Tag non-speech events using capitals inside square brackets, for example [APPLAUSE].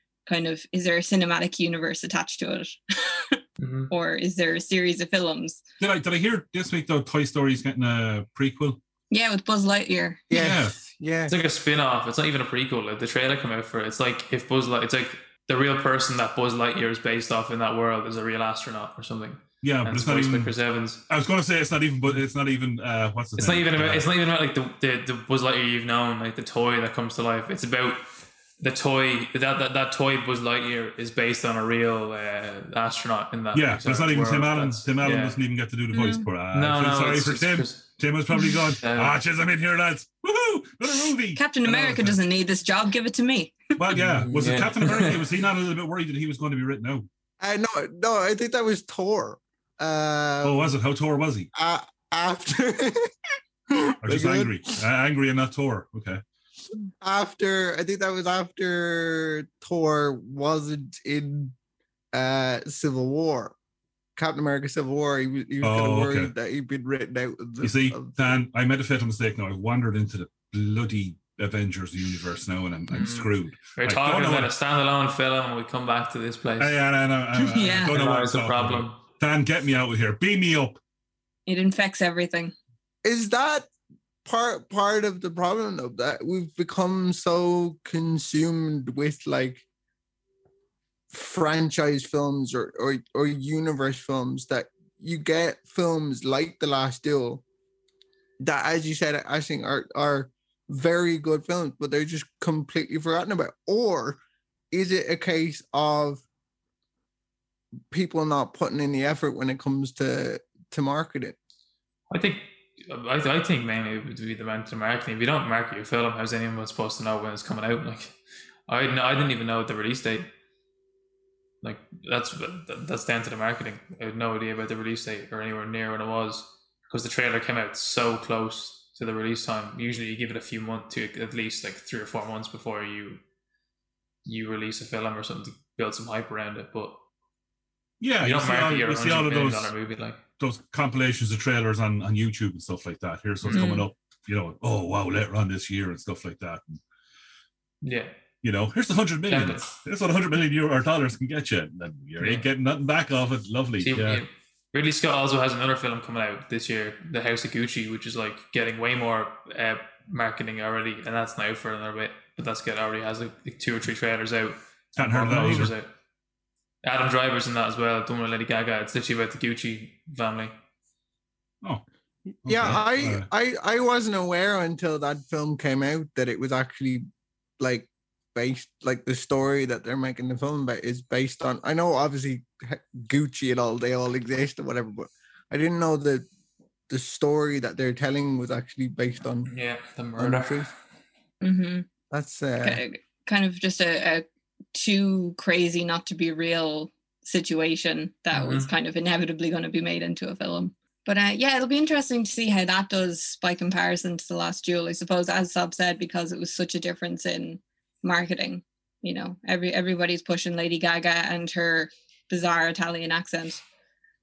kind of is there a cinematic universe attached to it, [LAUGHS] Mhm. or is there a series of films? Did I did I hear this week though? Toy Story's getting a prequel. Yeah, with Buzz Lightyear. Yes. Yeah. It's like a spin-off. It's not even a prequel. Like the trailer came out for it. It's like if Buzz Light, it's like the real person that Buzz Lightyear is based off in that world is a real astronaut or something. Yeah, and but it's it's not even. Chris Evans. I was going to say it's not even, but it's not even. Uh, what's the It's not even about. It's not even about like the, the the Buzz Lightyear you've known, like the toy that comes to life. It's about the toy that that, that toy Buzz Lightyear is based on a real uh, astronaut in that. Yeah, but it's not even Tim Allen. That's- Tim Allen yeah. doesn't even get to do the voice. No. For, uh, No, so no. sorry for Tim. Chris- Tim was probably gone. [LAUGHS] Uh, ah, cheers, I'm in here, lads. Woohoo! Another movie. Captain America that. doesn't need this job. Give it to me. [LAUGHS] Well, yeah. Was it Captain America? [LAUGHS] Was he not a little bit worried that he was going to be written out? Uh, no, no, I think that was Thor. Uh, oh, was it? How Thor was he? a- after Or just angry? Uh, angry and not Thor. Okay. After I think that was after Thor wasn't in uh Civil War. Captain America Civil War, he was, he was kind Oh, of okay. worried that he'd been written out. Of the, You see, of- Dan, I made a fatal mistake now. I wandered into the bloody Avengers universe now and I'm, I'm Mm. screwed. We're I talking about a what- standalone film, and we come back to this place. [LAUGHS] I, I, I, I, I, I Yeah. don't know what I'm the problem. about. Dan, get me out of here. Beam me up. It infects everything. is that part part of the problem of that we've become so consumed with like franchise films or or, or universe films that you get films like the last duel that as you said i think are are very good films but they're just completely forgotten about. Or is it a case of people not putting in the effort when it comes to to marketing? I think I, I think mainly it would be the of marketing. If you don't market your film, how's anyone supposed to know when it's coming out? Like, I didn't- I didn't even know the release date. Like that's that- that's down to the marketing. I had no idea about the release date or anywhere near when it was because the trailer came out so close to the release time. Usually, you give it a few months to at least like three or four months before you you release a film or something to build some hype around it. But Yeah, you you, don't see all, market your you see all hundred million those dollar movie like. Those compilations of trailers on, on YouTube and stuff like that. Here's what's Mm. coming up. You know, oh wow, later on this year and stuff like that. And, Yeah, you know, here's the hundred million. Here's what hundred million euro or dollars can get you. And then you Yeah. ain't getting nothing back off it. Lovely. See, yeah. yeah. Ridley Scott also has another film coming out this year, The House of Gucci, which is like getting way more uh, marketing already, and that's now for another bit. But that's get already has like, two or three trailers out. Of More that either. out. Adam Driver's in that as well. Done with Lady Gaga. It's literally about the Gucci family. Oh. Yeah, I, uh, I I wasn't aware until that film came out that it was actually like based like the story that they're making the film about is based on. I know obviously Gucci and all they all exist or whatever, but I didn't know that the story that they're telling was actually based on. Yeah, the on murder. truth. hmm That's uh, kind of just a, a too crazy not to be real situation that was kind of inevitably going to be made into a film. But uh, yeah, it'll be interesting to see how that does by comparison to the last duel. I suppose, as Sab said, because it was such a difference in marketing. You know, every everybody's pushing Lady Gaga and her bizarre Italian accent,